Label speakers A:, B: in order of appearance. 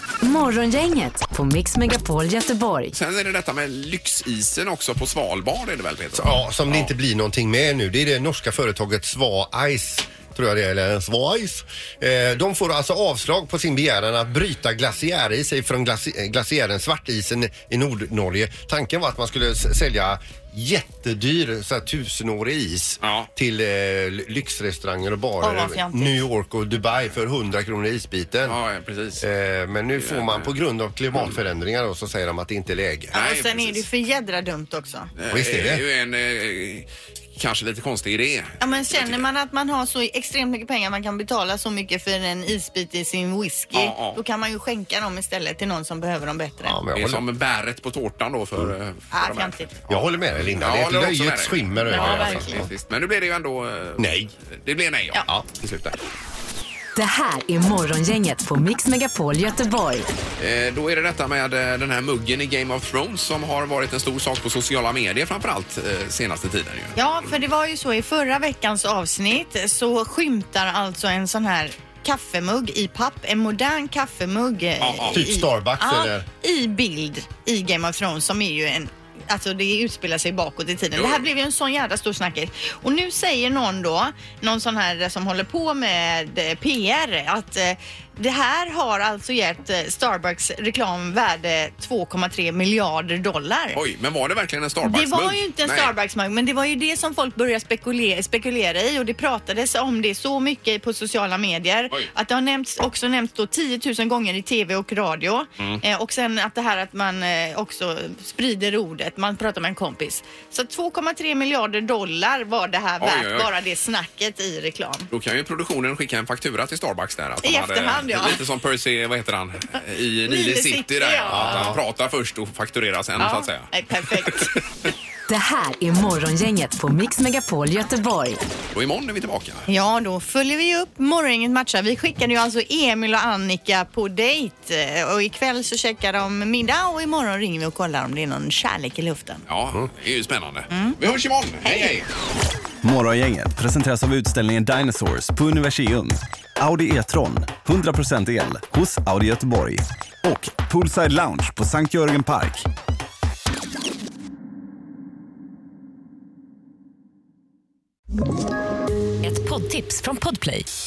A: Morgongänget på Mix Megapol Göteborg.
B: Sen är det detta med lyxisen också på Svalbard är det väl Peter?
C: Ja, som det inte blir någonting med nu. Det är det norska företaget Sva Ice. Tror jag det är, eller Sva Ice. Eh, de får alltså avslag på sin begäran att bryta glaciäris från glaci- eh, glaciären Svartisen i Nordnorge. Tanken var att man skulle s- sälja jättedyr så här, tusenårig is
B: Ja.
C: till eh, ly- lyxrestauranger och
D: Åh, vad
C: barer.
D: fjantigt.
C: New York och Dubai för 100 kronor isbiten.
B: Ja, ja, precis.
C: Eh, men nu får man på grund av klimatförändringar och så säger de att det inte är läge.
D: Ja, och
B: Nej,
D: sen är det ju
B: precis.
D: för jädra dumt också.
C: Visst är
B: Det är
C: det.
B: ju en eh, kanske lite konstig idé.
D: Ja, men känner man att man har så extremt mycket pengar, man kan betala så mycket för en isbit i sin whisky,
B: Ja, ja.
D: då kan man ju skänka dem istället till någon som behöver dem bättre.
C: Ja, men jag
B: Det är
C: håller
B: som bäret på tårtan då för, eh, för
D: Ah,
B: de här.
D: fjantigt.
C: Jag håller med dig Linda.
B: Ja,
C: det är
B: jag håller
C: ett
B: också med
C: löjets
B: dig.
C: skimmer över
D: Ja,
C: det, alltså.
D: verkligen.
B: Visst, visst. Men nu blev det ju ändå... eh,
C: Nej.
B: Det blev nej, ja.
C: Ja.
B: I slutet.
A: Det här är Morgongänget på Mix Megapol Göteborg.
B: Eh, Då är det detta med eh, den här muggen i Game of Thrones som har varit en stor sak på sociala medier framförallt eh, senaste tiden. Ju.
D: Ja, för det var ju så i förra veckans avsnitt så skymtar alltså en sån här kaffemugg i papp. En modern kaffemugg. eh,
B: Ja, ja.
D: i-
C: Typ Starbucks,
D: ja,
C: eller?
D: i bild i Game of Thrones som är ju en Alltså det utspelar sig bakåt i tiden.
B: Jo,
D: Det här
B: jo.
D: blev ju en sån jävla stor snackis. Och nu säger någon då, någon sån här som håller på med eh, PR, att eh, det här har alltså gett eh, Starbucks reklam värde 2,3 miljarder dollar.
B: Oj, men var det verkligen en
D: Det
B: Starbucks-mugg?
D: var ju inte en
B: Nej.
D: Starbucks-mugg, men det var ju det som folk började spekulera, spekulera i och det pratades om det så mycket på sociala medier.
B: Oj.
D: Att det har nämnts, också nämnts då 10 000 gånger i tv och radio.
B: Mm.
D: Eh, och sen att det här att man eh, också sprider ordet, man pratar med en kompis. Så 2,3 miljarder dollar var det här
B: Oj,
D: värt,
B: oj, oj.
D: bara det snacket i reklam.
B: Då kan ju produktionen skicka en faktura till Starbucks där. Att
D: I
B: de hade-
D: efterhand, ja.
B: Lite som Percy, vad heter han, i Nile
D: Nile
B: City,
D: City,
B: där.
D: ja.
B: Att han pratar först och fakturerar sen så att säga.
D: nej, eh, perfekt.
A: Det här är Morgongänget på Mix Megapol Göteborg.
B: Och imorgon är vi tillbaka.
D: Ja, då följer vi upp morgongänget matchar. Vi skickade ju alltså Emil och Annika på dejt eh, och ikväll så checkar de middag och imorgon ringer vi och kollar om det är någon kärlek i luften.
C: Mm.
B: Ja, det är ju spännande.
D: Mm.
B: Vi hörs imorgon. Hej, hej!
E: Morgongänget presenteras av utställningen Dinosaurs på Universium. Audi E-tron, 100% el, hos Audi Göteborg. Och Poolside Lounge på Sankt Jörgen Park.
A: Ett poddtips från Podplay.